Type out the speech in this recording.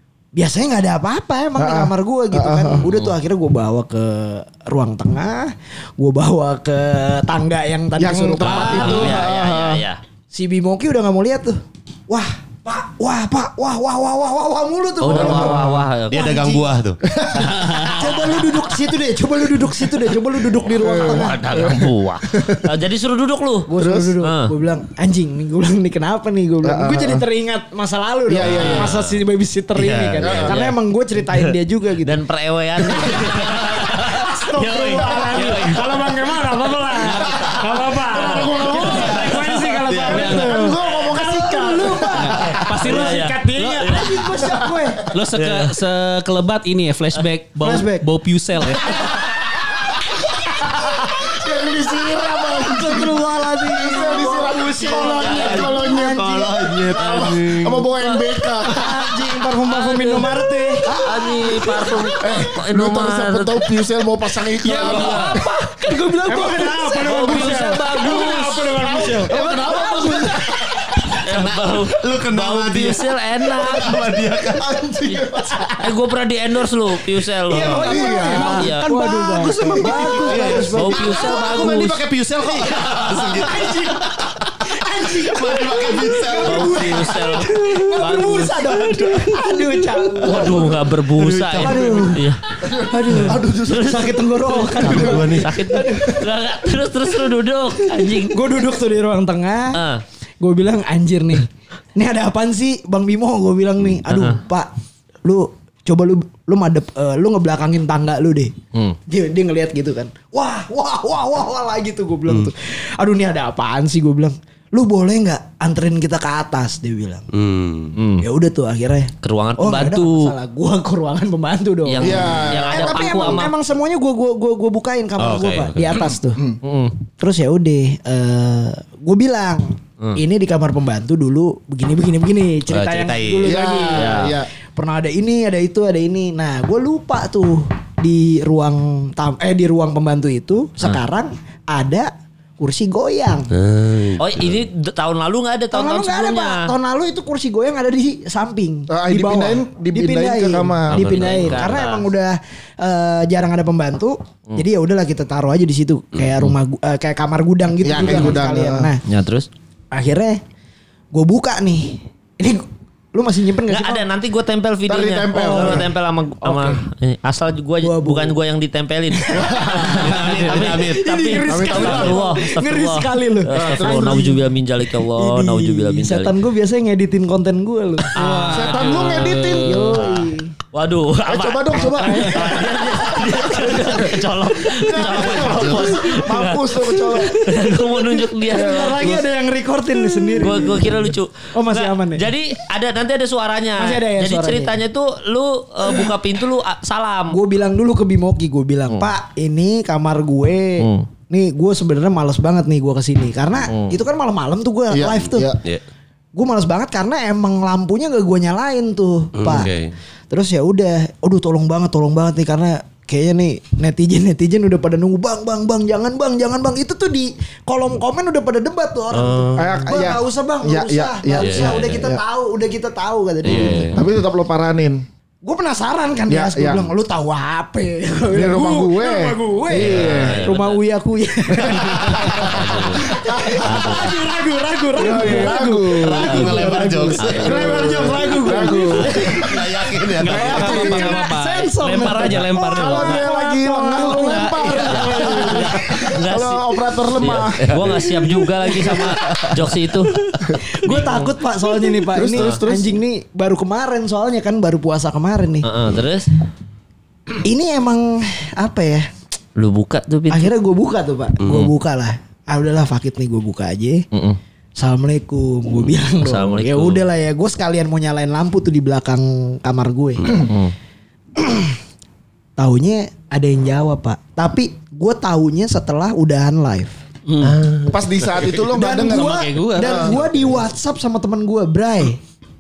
biasanya nggak ada apa-apa emang di Ah, kamar gue gitu ah, kan. ah, Udah tuh akhirnya gue bawa ke ruang tengah, gue bawa ke tangga yang tadi Yang suruh tempat itu. Ya, ya, ya, ya. Si Bimoki udah nggak mau lihat tuh. Wah pak, wah pak, wah wah wah wah wah, wah mulu tuh. Oh, Gua- wah wah wah. Dia dagang buah tuh. Coba lu duduk situ deh, coba lu duduk situ deh, coba lu duduk di ruang tengah. Wah, dagang buah. Eh, Jadi suruh duduk lu. Gue suruh duduk. Ah. Gue bilang anjing nih. Gue bilang nih kenapa nih. Gue bilang. Ah, Gue ah, jadi ah. teringat masa lalu dong. Iya, iya, iya. Masa si babysitter Iya, ini kan. iya, Karena iya. emang gue ceritain dia juga gitu. Dan perewean. Astagfirullahaladzim. Kalau bang Kemal gak apa-apa lah. Gak apa-apa. Frekuensi kalau Iya, soal iya. itu. Kan gue ngomong ke sikat. Lu pak. Pasti lu Iya, iya. Sikat dia. Anjing gue shock gue. Lo seke, sekelebat ini ya flashback bau Flashback. bau pusel ya. Yang disiram Astagfirullahaladzim. Yang disiram Kolonyet Kolonyet Kolonyet, Sama bawa NBK Anjing parfum-parfum Indomarte. Ani parfum. Eh, tahu siapa tahu Piusel mau pasang iklan Kan gue bilang gue kenapa dengan Busel? bagus. Kenapa dengan Busel? Emang kenapa bau Lu kenal bau. Piusel enak. Sama dia kan. Anjing Eh gue pernah di endorse lu Piusel lu. Oh iya Iya. Kan bagus emang bagus. Bau Piusel Aku mandi bagus. pakai Piusel kok. Mandi pakai Piusel. Bau Piusel bagus. Berbusa dong. Aduh, cang. Waduh nggak berbusa ya. Aduh. Iya. Aduh. Aduh, sakit tenggorokan. Gua nih. Sakit. Terus terus lu duduk anjing. Gue duduk tuh di ruang tengah. Gue bilang anjir nih. Ini ada apaan sih Bang Bimo gue bilang nih. Aduh pak. Lu coba lu lu madep eh, lu ngebelakangin tangga lu deh. Hmm. Dia, dia ngeliat gitu kan. Wah, wah, wah, wah, wah lagi tuh gue bilang tuh. Aduh ini ada apaan sih gue bilang. lu boleh nggak anterin kita ke atas dia bilang. Hmm. Ya udah tuh akhirnya. Ke ruangan Oh pembantu. masalah, gua ke ruangan pembantu dong. Yang Iya. yang Eh, ada tapi pangku emang, sama emang semuanya gua gua gua, gua bukain kamar Oke, gua pak oke. di atas tuh. Mm. Terus ya udah, eh gue bilang ini di kamar pembantu dulu begini begini begini cerita yang ceritain. dulu Iya, lagi. iya. Pernah ada ini, ada itu, ada ini. Nah, gue lupa tuh di ruang tam eh di ruang pembantu itu sekarang ada kursi goyang. Oh ini tahun lalu nggak ada Tahun tahun-tahun lalu nggak ada sebelumnya. pak. Tahun lalu itu kursi goyang ada di samping, Ah, di bawah. dipindahin- dipindahin ke kamar. Dipindahin. Karena emang udah eh, jarang ada pembantu. Jadi ya udahlah kita taruh aja di situ kayak rumah eh, kayak kamar gudang gitu Iya, juga kayak gudang, sekalian. ah. Nah Ya terus? Akhirnya gue buka nih. Ini lu masih nyimpen gak sih? ada nanti gue tempel videonya. ditempel. Oh, gue tempel sama sama ini. asal gue bukan gue yang ditempelin. tapi tapi Ini ngeri sekali. astagfirullah, Ngeri sekali lu. Astagfirullah, nauzubillah min dzalik ya Allah, Ini, nauzubillah min. Setan gue biasanya ngeditin konten gue lu. Setan lu ngeditin. Waduh, Eh, coba dong, coba. colok. Colok. Mampus lu kecolok. Gue mau nunjuk dia. Bentar lagi ada yang recordin nih sendiri. Gue gue kira lucu. Oh, masih aman ya? Jadi ada nanti ada suaranya. Masih ada ya Jadi suaranya. ceritanya tuh lu uh, buka pintu lu uh, salam. Gue bilang dulu ke Bimoki, gue bilang Pak ini kamar gue. Hmm. Nih gue sebenarnya males banget nih gue ke sini karena itu kan malam-malam tuh gue Iya, live tuh. iya. Iya. Gue males banget karena emang lampunya gak gue nyalain tuh, Pak. oke. Terus ya udah, aduh tolong banget, tolong banget nih karena kayaknya nih netizen netizen udah pada nunggu bang bang bang jangan bang jangan bang itu tuh di kolom komen udah pada debat tuh orang. Kayak- Bang iya. nggak usah bang nggak iya, usah iya, nggak usah iya, udah iya, kita iya. tahu udah kita tahu kata dia Tapi tetap lo paranin. Gue penasaran kan Iya, dia gue iya. bilang lu tahu apa Ini rumah gue. rumah gue Iya. rumah uya kuya ragu ragu ragu ragu Iya, ragu Ragu ngelebar jokes. Lebar jok ragu gue Ragu. Nggak yakin ya. Nggak apa-apa. Sensor Lempar aja, lempar. Kalau dia lagi lengah lempar. Kalau operator lemah. Gue gak siap juga lagi sama jokes itu. gue takut pak soalnya nih pak. Terus, ini terus, terus. anjing nih baru kemarin soalnya kan baru puasa kemarin nih. Heeh, terus? Ini emang apa ya? Lu buka tuh pintu. akhirnya gue buka tuh pak. Gue buka lah. Ah udahlah fakit nih gue buka aja. Mm-mm. Assalamualaikum gue bilang dong. Assalamualaikum. ya udahlah ya gue sekalian mau nyalain lampu tuh di belakang kamar gue. Taunya ada yang jawab pak. Tapi gue taunya setelah udahan live Pas di saat itu lo nggak dan denger. gua, kayak gua. dan gua di WhatsApp sama temen gua Bray